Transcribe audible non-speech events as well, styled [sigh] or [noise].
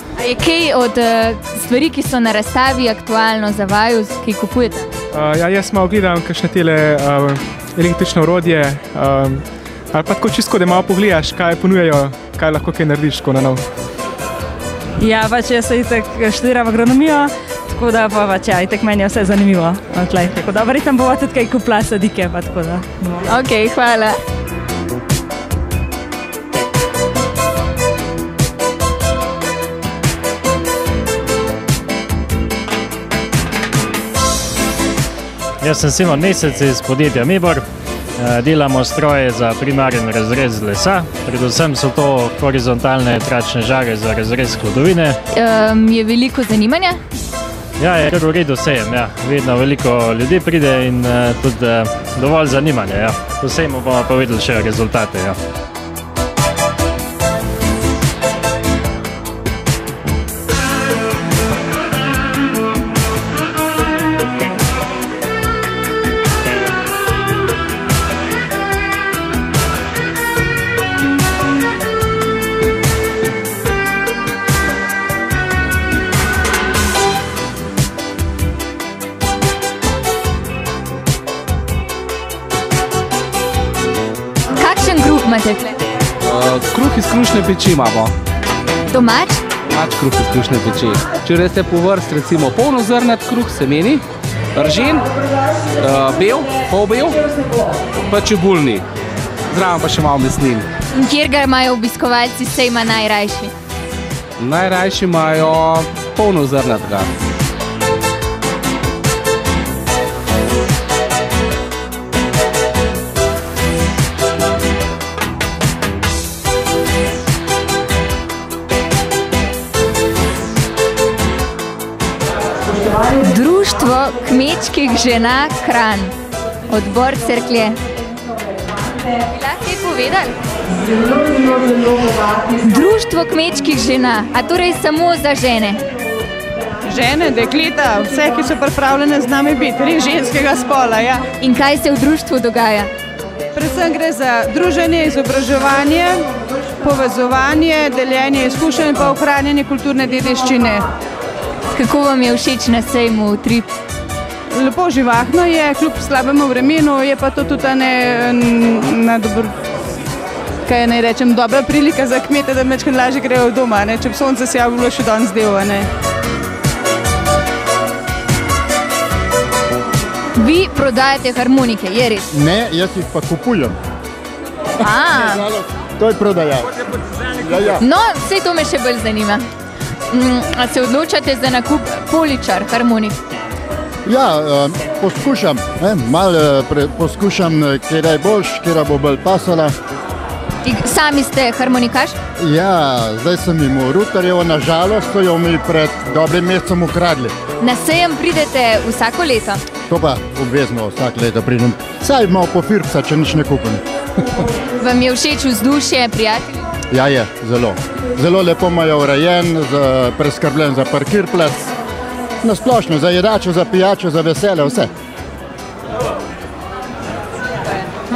je kaj od eh, stvari, ki so na razstavi aktualno za vaju, ki kupujete? Uh, ja, jaz malo gledam, kakšne tele uh, električne orodje. Um, ali pa tako čisto, da malo pogledaš, kaj ponujajo, kaj lahko kaj narediš tako na novo. Ja, pač jaz se itek študiram agronomijo, tako da pa pač ja, itek meni je vse zanimivo. Odtlej. Tako da verjetno bova tudi kaj kupila sadike, pa tako da. No. Ok, hvala. Jaz sem Simon Mesec iz podjetja Mibor. Eh, Delamo stroje za primaren razrez lesa, predvsem so to horizontalne tračne žage za razrez hlodovine. Um, je veliko zanimanja? Ja, je kar v redu sejem, ja. vedno veliko ljudi pride in uh, tudi uh, dovolj zanimanja. Ja. Po sejmu bomo pa videli še rezultate. Ja. Imate tle? Uh, kruh iz krušne peči imamo, Domač? mač kruh iz krušne peči. Če reste po vrst, recimo polnozrnat kruh semeni, ržen, uh, bel, polbel, pa čebulni. Zraven pa še malo mesnin. In Kjer ga imajo obiskovalci sejma najrajši? Najrajši imajo polnozrnatega. Društvo kmečkih žena Kran, odbor crklje. Bi lahko kaj povedali? Društvo kmečkih žena, a torej samo za žene. Žene, dekleta, vse, ki so pripravljene z nami biti, res ženskega spola. Ja. In kaj se v društvu dogaja? Predvsem gre za druženje, izobraževanje, povezovanje, deljenje izkušenj in pa ohranjanje kulturne dediščine. Kako vam je všeč na sejmu Trip? Lepo živahno je, kljub slabemu vremenu, je pa to tudi ne, na dobro. Kaj naj rečem, dobra prilika za kmete, da večkrat lažje grejo doma. Ne? Če bi sonce se javilo še danes delo. ne. Vi prodajate harmonike, je res? Ne, jaz jih pa kupujem. To je prodaja. Ja, ja. no, vse to me še bolj zanima. Mm, A se odločate za nakup poličar harmonik? Ja eh, poskušam, ne, malo eh, pre- poskušam, je boljš, kera bo bolj pasala. I- Sami ste harmonikaš? Ja, zdaj sem jim v Rutarjevo, nažalost, so jo mi pred dobrim mesecem ukradli. Na sejem pridete vsako leto. To pa obvezno vsak leto pridem. Saj malo pofirca, če nič ne kupim. [laughs] Vam je všeč vzdušje, prijatelji? Ja, je, zelo. Zelo lepo imajo urejen, preskrbljen za parkirplac. Na splošno, za jedačo, za pijačo, za vesele, vse.